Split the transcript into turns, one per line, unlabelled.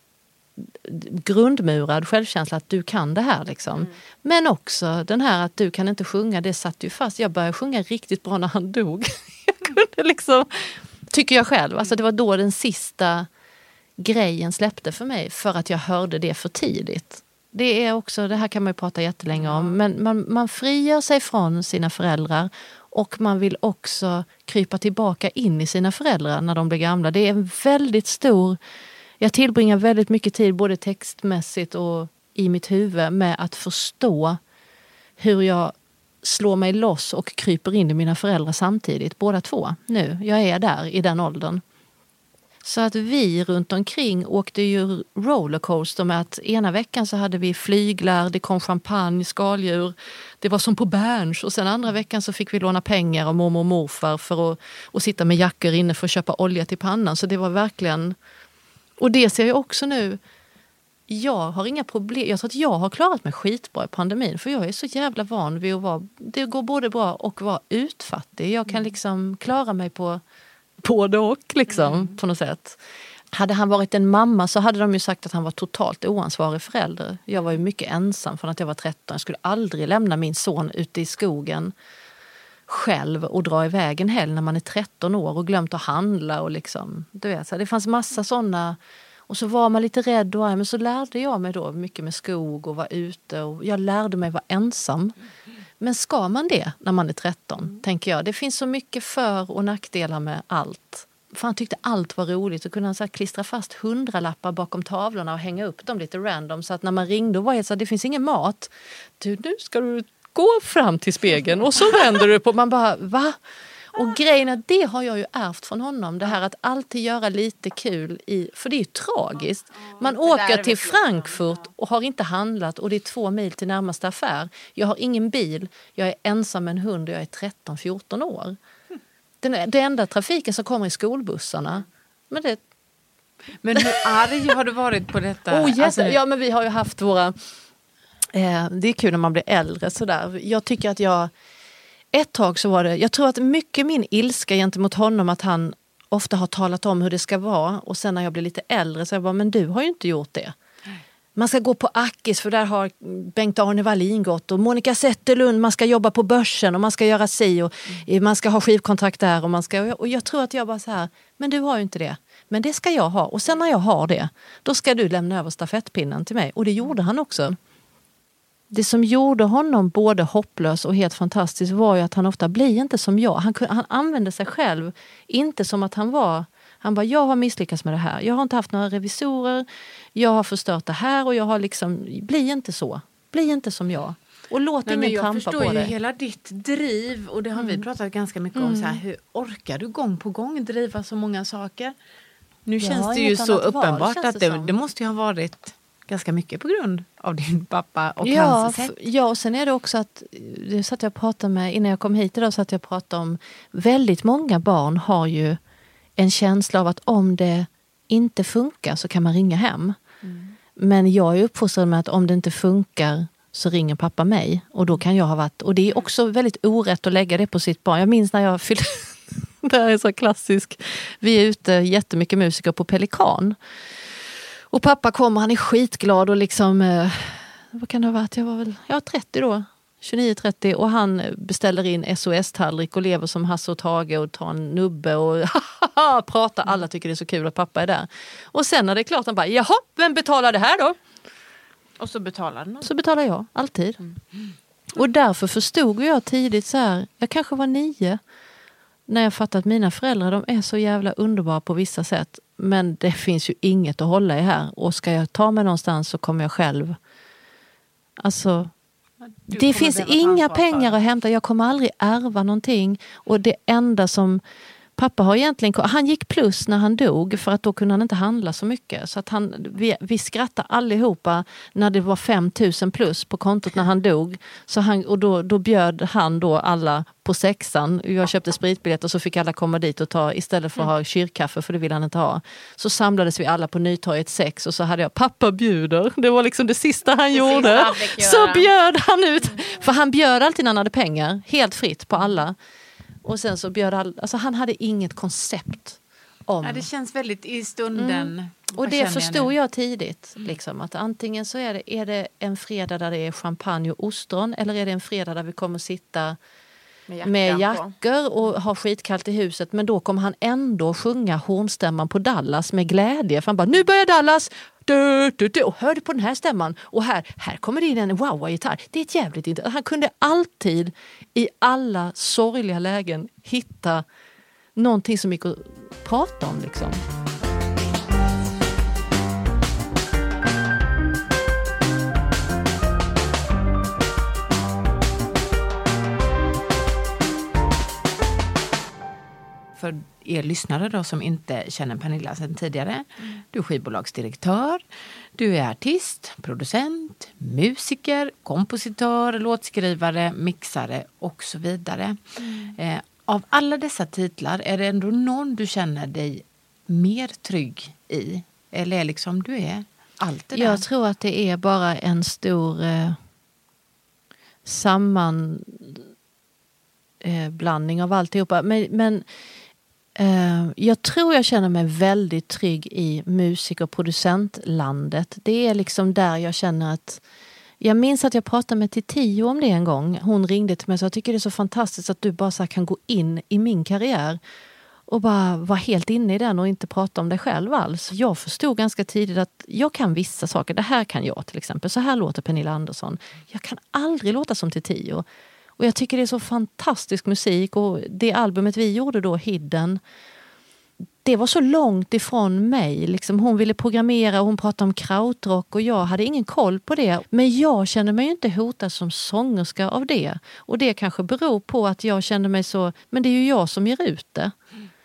grundmurad självkänsla att du kan det här. Liksom.
Mm.
Men också den här att du kan inte sjunga, det satt ju fast. Jag började sjunga riktigt bra när han dog. jag kunde liksom, tycker jag själv. Alltså det var då den sista grejen släppte för mig för att jag hörde det för tidigt. Det är också, det här kan man ju prata jättelänge om, men man, man frigör sig från sina föräldrar och man vill också krypa tillbaka in i sina föräldrar när de blir gamla. Det är en väldigt stor jag tillbringar väldigt mycket tid både textmässigt och i mitt huvud med att förstå hur jag slår mig loss och kryper in i mina föräldrar samtidigt, båda två. Nu, jag är där i den åldern. Så att vi runt omkring åkte ju rollercoaster med att ena veckan så hade vi flyglar, det kom champagne, skaldjur. Det var som på Berns och sen andra veckan så fick vi låna pengar av mormor och morfar för att och sitta med jackor inne för att köpa olja till pannan. Så det var verkligen och det ser jag också nu. Jag har inga problem. Jag tror att jag har klarat mig skitbra i pandemin för jag är så jävla van vid att vara... Det går både bra och vara utfattig. Jag kan liksom klara mig på både och liksom på något sätt. Hade han varit en mamma så hade de ju sagt att han var totalt oansvarig förälder. Jag var ju mycket ensam från att jag var 13. Jag skulle aldrig lämna min son ute i skogen själv och dra iväg en helg när man är 13 år och glömt att handla. Och liksom, du vet, så det fanns massa såna. Och så var man lite rädd och arg, men så lärde jag mig då mycket med skog och vara ute. Och jag lärde mig vara ensam. Men ska man det när man är 13? tänker jag. Det finns så mycket för och nackdelar med allt. För han tyckte allt var roligt och kunde han så klistra fast hundralappar bakom tavlorna och hänga upp dem lite random. Så att när man ringde och var helt så här, det finns ingen mat. Du, nu ska du gå fram till spegeln och så vänder du på... Man bara, va? Och grejen är, det har jag ju ärvt från honom. Det här att alltid göra lite kul. I, för det är ju tragiskt. Man åker till Frankfurt och har inte handlat och det är två mil till närmaste affär. Jag har ingen bil, jag är ensam med en hund och jag är 13-14 år. Den, det enda trafiken som kommer är skolbussarna. Men det,
Men hur arg har du varit på detta?
oh, jätte,
Alltså,
ja, men vi har ju haft våra... Eh, det är kul när man blir äldre. Sådär. Jag tycker att jag... Ett tag så var det... Jag tror att mycket min ilska gentemot honom att han ofta har talat om hur det ska vara och sen när jag blir lite äldre så jag bara, men du har ju inte gjort det. Man ska gå på Akis för där har Bengt-Arne Wallin gått och Monica Zetterlund, man ska jobba på börsen och man ska göra si och man ska ha skivkontrakt där och man ska... Och jag tror att jag bara så här, men du har ju inte det. Men det ska jag ha och sen när jag har det, då ska du lämna över stafettpinnen till mig. Och det gjorde han också. Det som gjorde honom både hopplös och helt fantastisk var ju att han ofta blir inte som jag. Han, han använde sig själv inte som att han var han bara, jag har misslyckats med det här. Jag har inte haft några revisorer. Jag har förstört det här och jag har liksom, bli inte så. Bli inte som jag. Och låt
Nej,
ingen
jag
trampa
förstår
på
ju
dig. Mm.
hela ditt driv och det har vi pratat ganska mycket om. Så här, hur orkar du gång på gång driva så många saker? Nu
Jag
känns det ju så
val,
uppenbart
känns
att
det
det måste ju ha varit ganska mycket på grund av din pappa och
Ja,
hans sätt.
ja, och sen är det också att, det satt jag och pratade med, innan jag kom hit idag, så att jag pratade om, väldigt många barn har ju en känsla av att om det inte funkar så kan man ringa hem. Men jag är uppfostrad med att om det inte funkar så ringer pappa mig. Och då kan jag ha varit, och det är också väldigt orätt att lägga det på sitt barn. Jag minns när jag fyllde, det här är så klassisk, vi är ute jättemycket musiker på Pelikan. Och pappa kommer, han är skitglad och liksom, eh, vad kan det ha varit, jag var väl jag var 30 då. 29-30 och han beställer in SOS-tallrik och lever som Hasse och Tage och tar en nubbe och pratar. Alla tycker det är så kul att pappa är där. Och sen när det är klart, han bara, jaha, vem betalar det här då?
Och så betalar den.
Så betalar jag, alltid. Och därför förstod jag tidigt så här, jag kanske var nio, när jag fattade att mina föräldrar de är så jävla underbara på vissa sätt. Men det finns ju inget att hålla i här. Och ska jag ta mig någonstans så kommer jag själv... Alltså,
Du
det finns inga pengar att hämta. Jag kommer aldrig ärva någonting. Och det enda som... Pappa har egentligen... Han gick plus när han dog för att då kunde han inte handla så mycket. Så att han, vi, vi skrattade allihopa när det var 5000 plus på kontot när han dog. Så han, och då, då bjöd han då alla på sexan. Jag köpte spritbiljett och så fick alla komma dit och ta istället för att ha kyrkkaffe för det ville han inte ha. Så samlades vi alla på Nytorget 6 och så hade jag pappa bjuder. Det var liksom det sista han gjorde.
han fick
Så bjöd han ut. För han bjöd alltid när han hade pengar, helt fritt på alla. Och sen så bjöd all, alltså han hade inget koncept om...
Ja, det känns väldigt i stunden.
och
Vad
det förstod
nu?
jag tidigt. Liksom, att antingen så är det, är det en fredag där det är champagne och ostron eller är det en fredag där vi kommer sitta med
på.
jackor och ha skitkallt i huset. Men då kommer han ändå sjunga hornstämman på Dallas med glädje. För han bara, nu börjar Dallas! Du, du, du. Och hör du på den här stämman? Och här, här kommer det in en wow-gitarr. Det är ett jävligt intressant. Han kunde alltid i alla sorgliga lägen hitta någonting som gick att prata om. Liksom.
För er lyssnare då som inte känner Pernilla sedan tidigare. Du är skivbolagsdirektör, du är artist, producent, musiker, kompositör, låtskrivare, mixare och så vidare. Eh, av alla dessa titlar, är det ändå någon du känner dig mer trygg i? Eller är liksom du är allt det där?
Jag tror att det är bara en stor eh, sammanblandning eh, av alltihopa. Men, men Eh, jag tror jag känner mig väldigt trygg i musik och producentlandet. Det är liksom där jag känner att jag minns att jag pratade med Titiyo om det en gång. Hon ringde till mig och sa jag tycker det är så fantastiskt att du bara så kan gå in i min karriär och bara vara helt inne i den och inte prata om dig själv alls. Jag förstod ganska tidigt att jag kan vissa saker. Det här kan jag till exempel. Så här låter Pernilla Andersson. Jag kan aldrig låta som Titiyo. Och jag tycker det är så fantastisk musik och det albumet vi gjorde då, Hidden, det var så långt ifrån mig. Liksom hon ville programmera och hon pratade om krautrock och jag hade ingen koll på det. Men jag kände mig ju inte hotad som sångerska av det. Och det kanske beror på att jag kände mig så, men det är ju jag som ger ut det.